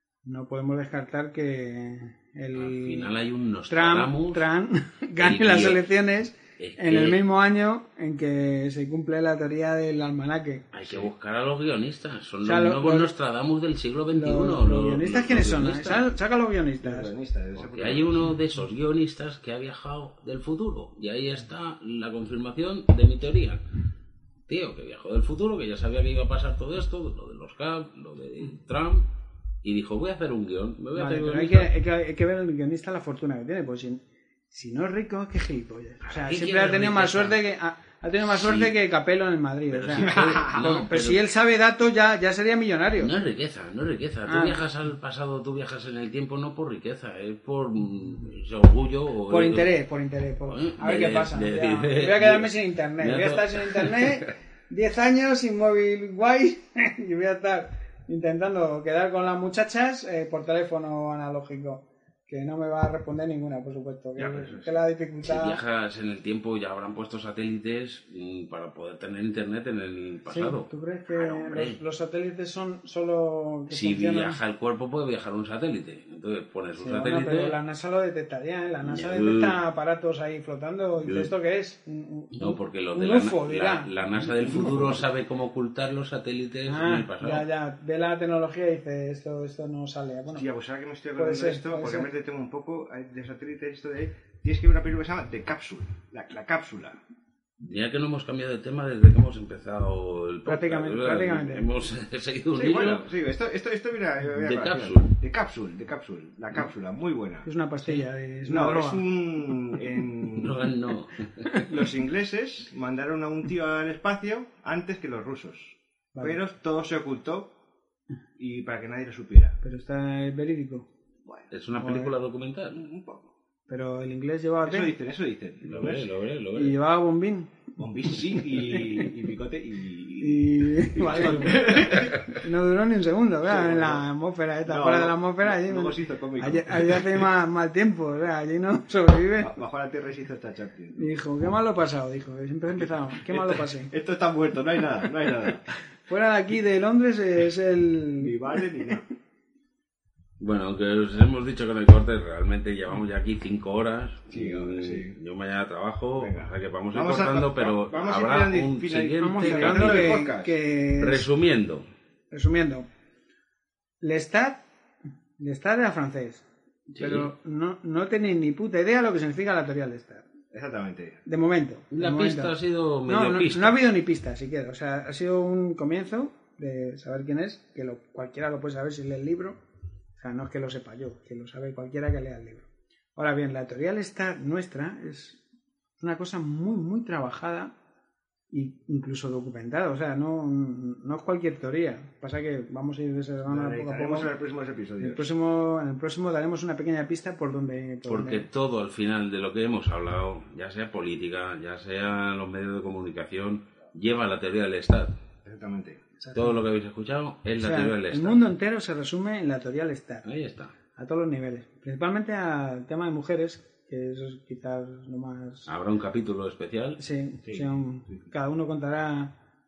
no podemos descartar que Al final el hay un Trump, Nostradamus. Trump gane el las tío. elecciones Es en el que mismo año en que se cumple la teoría del almanaque. Hay que buscar a los guionistas. Son O sea, los lo- nuevos los- Nostradamus del siglo XXI. Los, los guionistas, los ¿quiénes son? guionistas. Sal- Saca los guionistas. Porque Porque hay uno de esos guionistas que ha viajado del futuro. Y ahí está la confirmación de mi teoría. Tío, que viajó del futuro, que ya sabía que iba a pasar todo esto, lo de los Cap, lo de Trump. Y dijo, voy a hacer un guión. Me voy a Vale, hacer pero hay que, guionista. hay, que, hay que ver el guionista la fortuna que tiene, pues si, si no es rico, es que gilipollas. O sea, ¿Qué siempre quiere ha tenido más riqueza? suerte que. Ha, Ha tenido más Sí. suerte que Capello en el Madrid. Pero o sea, sí, pero- no, pero pero- si él sabe datos, ya, ya sería millonario. No es riqueza, no es riqueza. Tú Ah. viajas al pasado, tú viajas en el tiempo no por riqueza, es por mm, orgullo. o- Por interés, por interés. por- Oye, A ver de- qué pasa. de- ya. de- Voy a quedarme de- sin internet. de- Voy a estar sin internet 10 años, sin móvil guay. Y voy a estar intentando quedar con las muchachas eh, por teléfono analógico. Que no me va a responder ninguna, por supuesto. Que, Ya, pero eso es- que la Si dificultad. viajas en el tiempo ya habrán puesto satélites mm, para poder tener internet en el Sí, pasado. ¿Tú crees que Claro, hombre. los, los satélites son solo. que si funcionan? viaja el cuerpo puede viajar un satélite. Entonces pones Sí, un bueno, satélite... pero la NASA lo detectaría, ¿eh? La NASA Ya. detecta aparatos ahí flotando. ¿Y Ya. esto qué es? Un- un- No, porque lo un de la, UFO, la- dirá. la NASA del futuro sabe cómo ocultar los satélites en Ah, el pasado. ya, ya. Ve la tecnología y dice, esto, esto no sale. Bueno, Hostia, pues ahora que me estoy Puede acordando ser, de esto, puede porque ser. me tengo un poco eh, de satélite esto de... Tienes que ver una película que se llama The Capsule, la, la cápsula. Mira que no hemos cambiado de tema desde que hemos empezado el podcast. Prácticamente, ¿verdad? prácticamente. Hemos seguido un Sí, hilo. bueno, sí, esto, esto, esto mira... eh, mira The mira, Capsule. The Capsule, The Capsule, la cápsula, muy buena. es una pastilla, es una No, droga. es un... en- No, no. los ingleses mandaron a un tío al espacio antes que los rusos. Vale. Pero todo se ocultó y para que nadie lo supiera. Pero está es verídico. Es una película documental. Un poco. Pero el inglés llevaba Eso té dicen, eso dicen. Lo veré, lo veré, lo y veré. llevaba bombín. Bombín sí y, y picote y... Y vale, no duró ni un segundo, claro, Sí, en bueno. la atmósfera, esta, No, fuera de no, la atmósfera, no, allí, luego me- se hizo cómico. allí, allí hace más mal tiempo, o sea, allí no sobrevive. Ba- Bajo la tierra y se hizo esta Chaplin. Y Dijo, qué mal lo he pasado, dijo, que siempre he empezado, qué mal lo pasé. Esto está muerto, no hay nada, no hay nada. Fuera de aquí de Londres es Ni el... vale ni nada. Bueno, aunque os hemos dicho que no hay cortes, realmente llevamos ya aquí cinco horas. Sí, ahora sí. Yo mañana trabajo, Venga. o sea que vamos, Vamos a a- ir cortando, va- pero vamos a ir habrá finali- un finali- siguiente Vamos Sí, cerrando hablando de que, podcast. que- Resumiendo, resumiendo, Lestat, Lestat era francés, pero no, no tenéis ni puta idea lo que significa la teoría Lestat, Exactamente. de momento. de la momento. pista ha sido medio No, no, pista. no ha habido ni pista siquiera. O sea, ha sido un comienzo de saber quién es, que lo, cualquiera lo puede saber si lee el libro. O sea, no es que lo sepa yo, que lo sabe cualquiera que lea el libro. Ahora bien, la teoría esta nuestra es una cosa muy, muy trabajada e incluso documentada. O sea, no, no es cualquier teoría. Pasa que vamos a ir desarrollando poco a Analizaremos en los poco. próximos En el episodios. próximo, en el próximo daremos una pequeña pista por donde... por Porque donde- todo al final de lo que hemos hablado, ya sea política, ya sea los medios de comunicación, lleva la teoría del Estado. Exactamente. Todo lo que habéis escuchado es la O sea, teoría del el Estado. mundo entero se resume en la teoría del Estado. Ahí está. a todos los niveles, principalmente al tema de mujeres, que eso es quizás lo más... Habrá un capítulo especial. Sí, Ah. Sí, o sea, un- cada uno contará